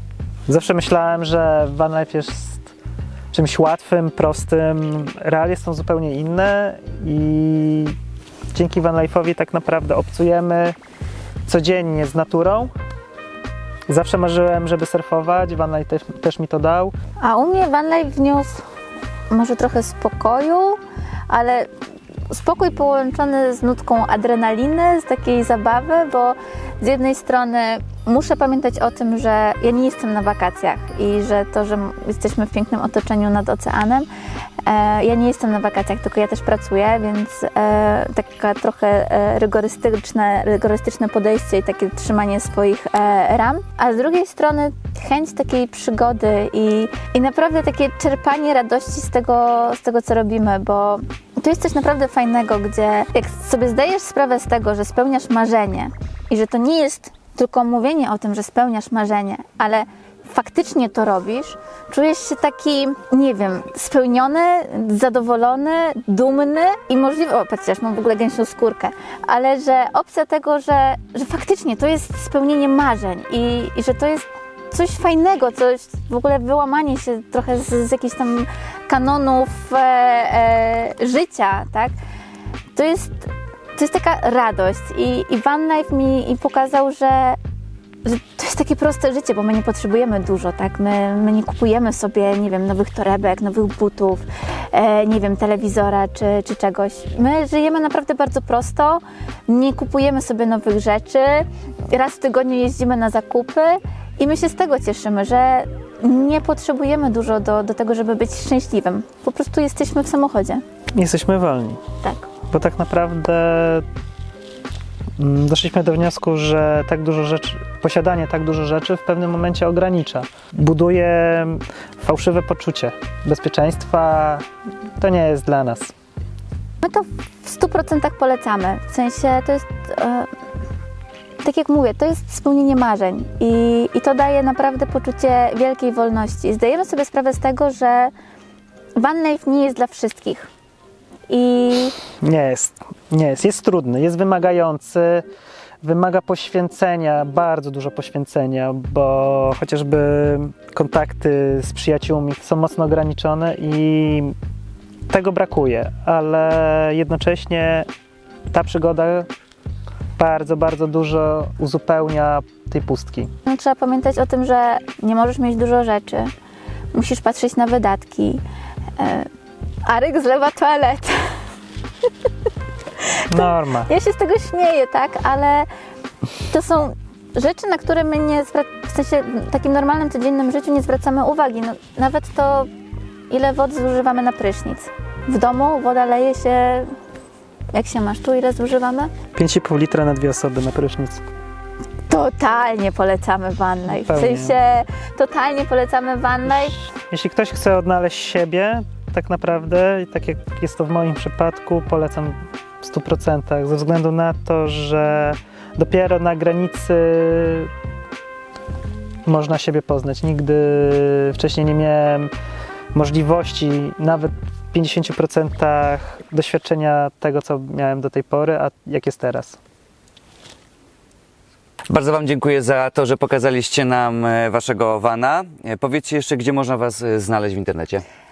Zawsze myślałem, że Van Life jest czymś łatwym, prostym. Realia są zupełnie inne i dzięki Van Life'owi tak naprawdę obcujemy codziennie z naturą. Zawsze marzyłem, żeby surfować, Van Life też, też mi to dał. A u mnie Van Life wniósł może trochę spokoju, ale spokój połączony z nutką adrenaliny, z takiej zabawy, bo z jednej strony muszę pamiętać o tym, że ja nie jestem na wakacjach i że to, że jesteśmy w pięknym otoczeniu nad oceanem, e, ja nie jestem na wakacjach, tylko ja też pracuję, więc e, taka trochę e, rygorystyczne, rygorystyczne podejście i takie trzymanie swoich e, ram, a z drugiej strony chęć takiej przygody i, i naprawdę takie czerpanie radości z tego, z tego, co robimy, bo to jest coś naprawdę fajnego, gdzie jak sobie zdajesz sprawę z tego, że spełniasz marzenie i że to nie jest tylko mówienie o tym, że spełniasz marzenie, ale faktycznie to robisz, czujesz się taki, nie wiem, spełniony, zadowolony, dumny i możliwe, o patrz, mam w ogóle gęsią skórkę, ale że opcja tego, że, że faktycznie to jest spełnienie marzeń i, i że to jest coś fajnego, coś w ogóle wyłamanie się trochę z, z jakichś tam kanonów e, e, życia, tak? To jest, to jest taka radość i, i Van Life mi i pokazał, że, że to jest takie proste życie, bo my nie potrzebujemy dużo, tak? My, my nie kupujemy sobie, nie wiem, nowych torebek, nowych butów, e, nie wiem, telewizora czy, czy czegoś. My żyjemy naprawdę bardzo prosto, nie kupujemy sobie nowych rzeczy, raz w tygodniu jeździmy na zakupy i my się z tego cieszymy, że nie potrzebujemy dużo do, do tego, żeby być szczęśliwym. Po prostu jesteśmy w samochodzie. Jesteśmy wolni, Tak. bo tak naprawdę mm, doszliśmy do wniosku, że tak dużo rzeczy, posiadanie tak dużo rzeczy w pewnym momencie ogranicza. Buduje fałszywe poczucie bezpieczeństwa. To nie jest dla nas. My to w 100% polecamy. W sensie to jest, e, tak jak mówię, to jest spełnienie marzeń i, i to daje naprawdę poczucie wielkiej wolności. Zdajemy sobie sprawę z tego, że Van Life nie jest dla wszystkich. i Nie jest, nie jest. Jest trudny, jest wymagający, wymaga poświęcenia, bardzo dużo poświęcenia, bo chociażby kontakty z przyjaciółmi są mocno ograniczone i tego brakuje, ale jednocześnie ta przygoda bardzo, bardzo dużo uzupełnia tej pustki. no, trzeba pamiętać o tym, że nie możesz mieć dużo rzeczy. Musisz patrzeć na wydatki. E, Arek zlewa toaletę. Norma. Ja się z tego śmieję, tak, ale to są rzeczy, na które my nie w sensie w takim normalnym, codziennym życiu nie zwracamy uwagi. No, nawet to, ile wody zużywamy na prysznic. W domu woda leje się, jak się masz, tu ile zużywamy? 5,5 litra na dwie osoby na prysznic. Totalnie polecamy Van Life. W sensie, totalnie polecamy Van Life. Jeśli ktoś chce odnaleźć siebie, tak naprawdę, i tak jak jest to w moim przypadku, polecam w 100%, ze względu na to, że dopiero na granicy można siebie poznać. Nigdy wcześniej nie miałem możliwości, nawet 50% doświadczenia tego, co miałem do tej pory, a jak jest teraz. Bardzo Wam dziękuję za to, że pokazaliście nam e, Waszego vana. E, Powiedzcie jeszcze, gdzie można Was e, znaleźć w internecie.